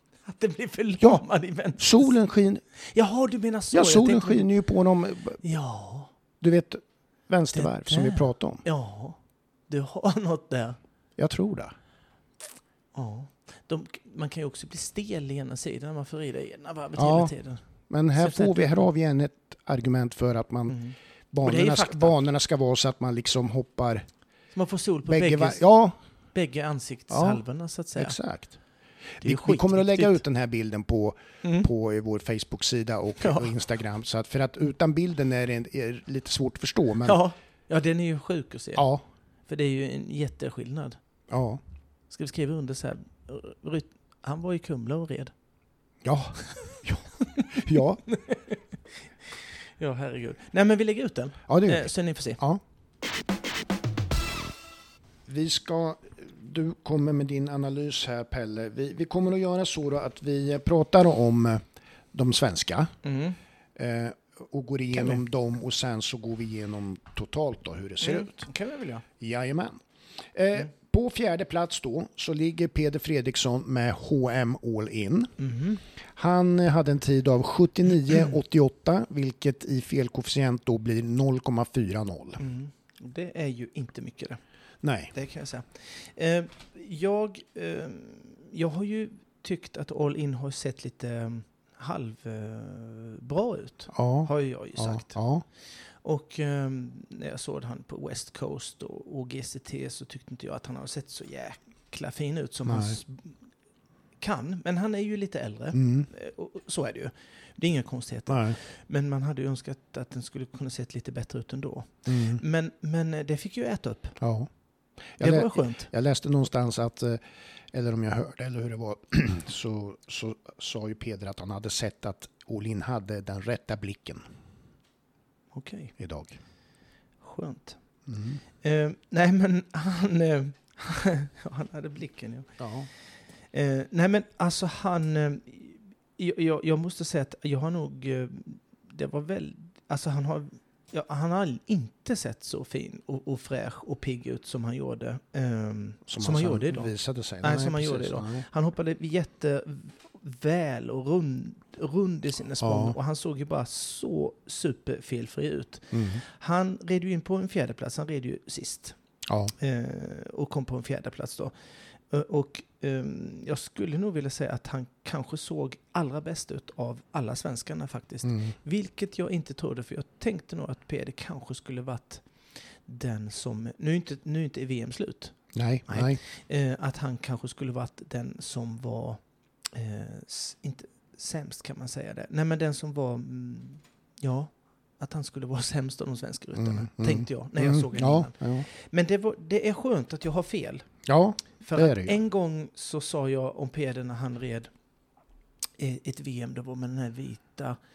Att det blir förlamad i vänster... Solen skiner, Jaha, du menar så? ja, Jag solen tänkte- skiner ju på dem, Ja, du vet, vänstervarv Det som vi där. pratade om. ja. Du har något där. Jag tror det. Ja. De, man kan ju också bli stel i ena sidan när man får rida i ena varvet Ja. hela tiden. Men här, Så sen- får vi, här har vi än ett argument för att man, Mm. Och det är ju banorna, ska- fakta. banorna ska vara så att man liksom hoppar Så man får sol på bägge, bägge, var- Ja, bägge ansiktshalvorna så att säga. exakt. Det är Vi, vi kommer att lägga ut skitviktigt. den här bilden på, Mm. på eh, vår Facebook-sida och, Ja. och Instagram. Så att, för att utan bilden är det en- är lite svårt att förstå. Men, ja. Ja. ja, den är ju sjuk att se. Ja, För det är ju en jätteskillnad. ja. Ska vi skriva under så här? Ryt- Han var i Kumla och red. Ja. Ja. Ja, herregud. Nej, men vi lägger ut den. Ja, det gör Eh, vi. så ni får se. Ja. vi ska, du kommer med din analys här Pelle. Vi, vi kommer att göra så då att vi pratar om eh, de svenska Mm. eh, och går igenom dem och sen så går vi igenom totalt då hur det Mm. ser ut. kan vi väl göra. Jajamän. Eh, Mm. På fjärde plats då så ligger Peder Fredriksson med HM All In. Mhm. Han eh, hade en tid av 79,88 vilket i felkoefficient då blir 0,40. Mm. Det är ju inte mycket det. Nej. Det kan jag säga. Eh, jag, eh, jag har ju tyckt att All In har sett lite halvbra eh, bra ut. Ja. Har jag ju Ja, sagt. ja. Och eh, när jag såg han på West Coast och, och GCT så tyckte inte jag att han har sett så jäkla fin ut som han Nej. s- kan. Men han är ju lite äldre. Mm. Eh, Och och så är det ju. Det är inga konstigheter. Nej. Men man hade ju önskat att den skulle kunna sett lite bättre ut ändå. Mm. Men, men eh, det fick ju äta upp. Ja. Det Jag, var lä- skönt. jag läste någonstans att, eh, eller om jag hörde eller hur det var, så, så sa ju Peder att han hade sett att Olin hade den rätta blicken Okej, idag. skönt. Mm. Eh, nej, men han... Eh, han hade blicken, ja. Ja. Eh, nej men alltså han, eh, jag, jag, jag måste säga att jag har nog, eh, det var väl, alltså han har, ja, han har all- inte sett så fin och, och fräsch och pigg ut som han gjorde. ehm, som han sen gjorde idag. alltså Visade sig. Nej, som han gjorde precis. idag. Nej. Han hoppade jätteväl och rund, rund i sina språng Ja. och han såg ju bara så superfelfri ut. Mm. Han red ju in på en fjärde plats, han red ju sist. Ja. Eh, och kom på en fjärde plats då. Eh, Och ehm, jag skulle nog vilja säga att han kanske såg allra bäst ut av alla svenskarna faktiskt. Mm. Vilket jag inte trodde, för jag tänkte nog att Peder kanske skulle varit den som, nu är inte, nu är inte VM slut, Nej, Nej. nej. eh, att han kanske skulle varit den som var, eh, s- inte sämst kan man säga det, nej men den som var, mm, ja, att han skulle vara sämst av de svenska ryttarna, Mm, mm. tänkte jag när jag Mm. såg honom ja, innan. ja. Men det, var, det är skönt att jag har fel. ja, För Det är att det ju. en gång så sa jag om Peder när han red i- ett VM, det var med den här vita, jag